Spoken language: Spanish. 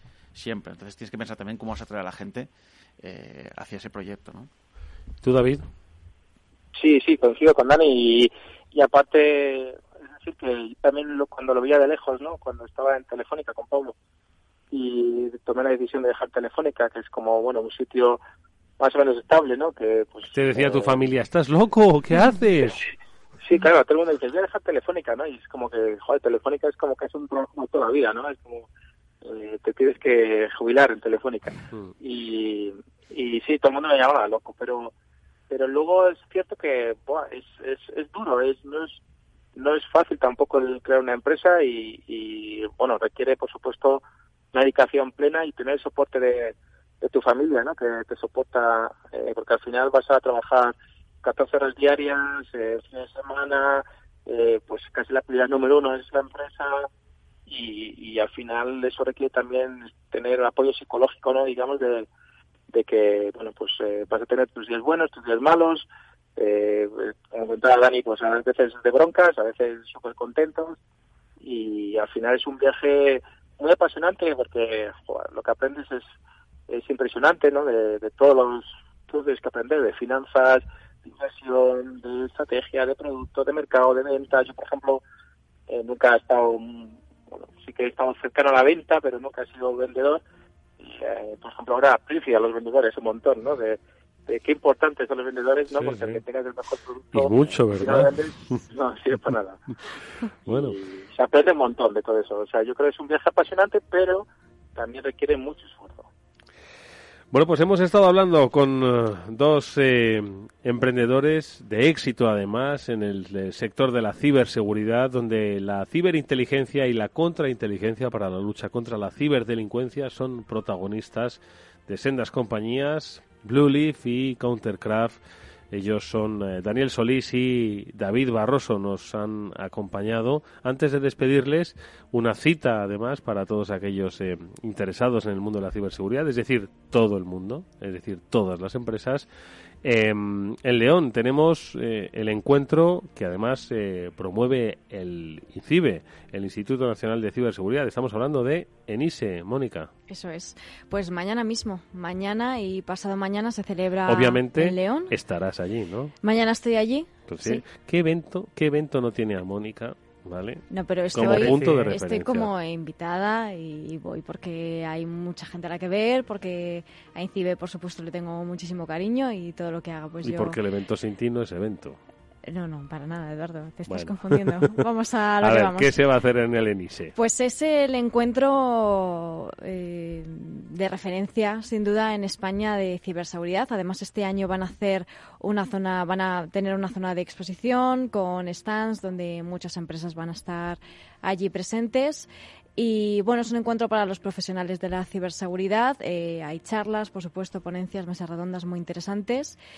siempre. Entonces tienes que pensar también cómo vas a traer a la gente eh, hacia ese proyecto, ¿no? ¿Tú, David? Sí, sí, coincido con Dani y, y aparte, es decir, que también lo, cuando lo veía de lejos, ¿no? Cuando estaba en Telefónica con Pablo y tomé la decisión de dejar Telefónica, que es como, bueno, un sitio más o menos estable, ¿no? Que, pues, Te decía tu eh, familia, ¿estás loco? ¿Qué haces? Sí, claro, todo el mundo dice, voy a dejar Telefónica, ¿no? Y es como que, joder, Telefónica es como que es un trabajo toda la vida, ¿no? Es como, eh, te tienes que jubilar en Telefónica. Mm. Y, y sí, todo el mundo me llamaba loco, pero pero luego es cierto que buah, es, es, es duro, es, no es no es fácil tampoco el crear una empresa y, y bueno, requiere, por supuesto, una dedicación plena y tener el soporte de, de tu familia, ¿no? Que te soporta, eh, porque al final vas a trabajar 14 horas diarias, eh, fin de semana, eh, pues casi la prioridad número uno es la empresa y, y al final eso requiere también tener apoyo psicológico, ¿no? Digamos, de, que, bueno, pues eh, vas a tener tus días buenos, tus días malos, eh, como comentaba Dani, pues a veces de broncas, a veces súper contentos y al final es un viaje muy apasionante porque lo que aprendes es, es impresionante, ¿no? De, de todos los tú tienes que aprender de finanzas, de inversión, de estrategia, de producto, de mercado, de venta. Yo, por ejemplo, eh, nunca he estado, bueno, sí que he estado cercano a la venta, pero nunca he sido vendedor. Eh, por ejemplo, ahora aprecio a los vendedores un montón, ¿no? De, de qué importantes son los vendedores, ¿no? Porque que tengas el mejor producto. Y mucho, ¿verdad? No, sirve para nada. bueno. se aprende un montón de todo eso. O sea, yo creo que es un viaje apasionante, pero también requiere mucho esfuerzo. Bueno, pues hemos estado hablando con uh, dos eh, emprendedores de éxito, además, en el, el, sector de la ciberseguridad, donde la ciberinteligencia y la contrainteligencia para la lucha contra la ciberdelincuencia son protagonistas de sendas compañías, Blue Leaf y Countercraft ellos son eh, Daniel Solís y David Barroso, nos han acompañado. Antes de despedirles, una cita además para todos aquellos eh, interesados en el mundo de la ciberseguridad, es decir, todo el mundo, es decir, todas las empresas. Em, en León tenemos eh, el encuentro que además promueve el INCIBE, el Instituto Nacional de Ciberseguridad. Estamos hablando de ENISE, Mónica. Eso es. Pues mañana mismo, mañana y pasado mañana se celebra Obviamente en León. estarás allí, ¿no? Mañana estoy allí. Pues sí. ¿Qué evento, qué evento no tiene a Mónica? ¿Vale? No, pero estoy, como punto de estoy referencia. como invitada y voy porque hay mucha gente a la que ver, porque a Incibe, por supuesto, le tengo muchísimo cariño y todo lo que haga, pues y yo... porque el evento sin ti no es evento. No, no, para nada, Eduardo, te estás Bueno. confundiendo. Vamos a lo a que ver, vamos. ¿qué se va a hacer en el ENISE? Pues es el encuentro eh, de referencia, sin duda, en España de ciberseguridad. Además, este año van a hacer una zona, van a tener una zona de exposición con stands donde muchas empresas van a estar allí presentes. Y bueno, es un encuentro para los profesionales de la ciberseguridad. Eh, hay charlas, por supuesto, ponencias, mesas redondas muy interesantes.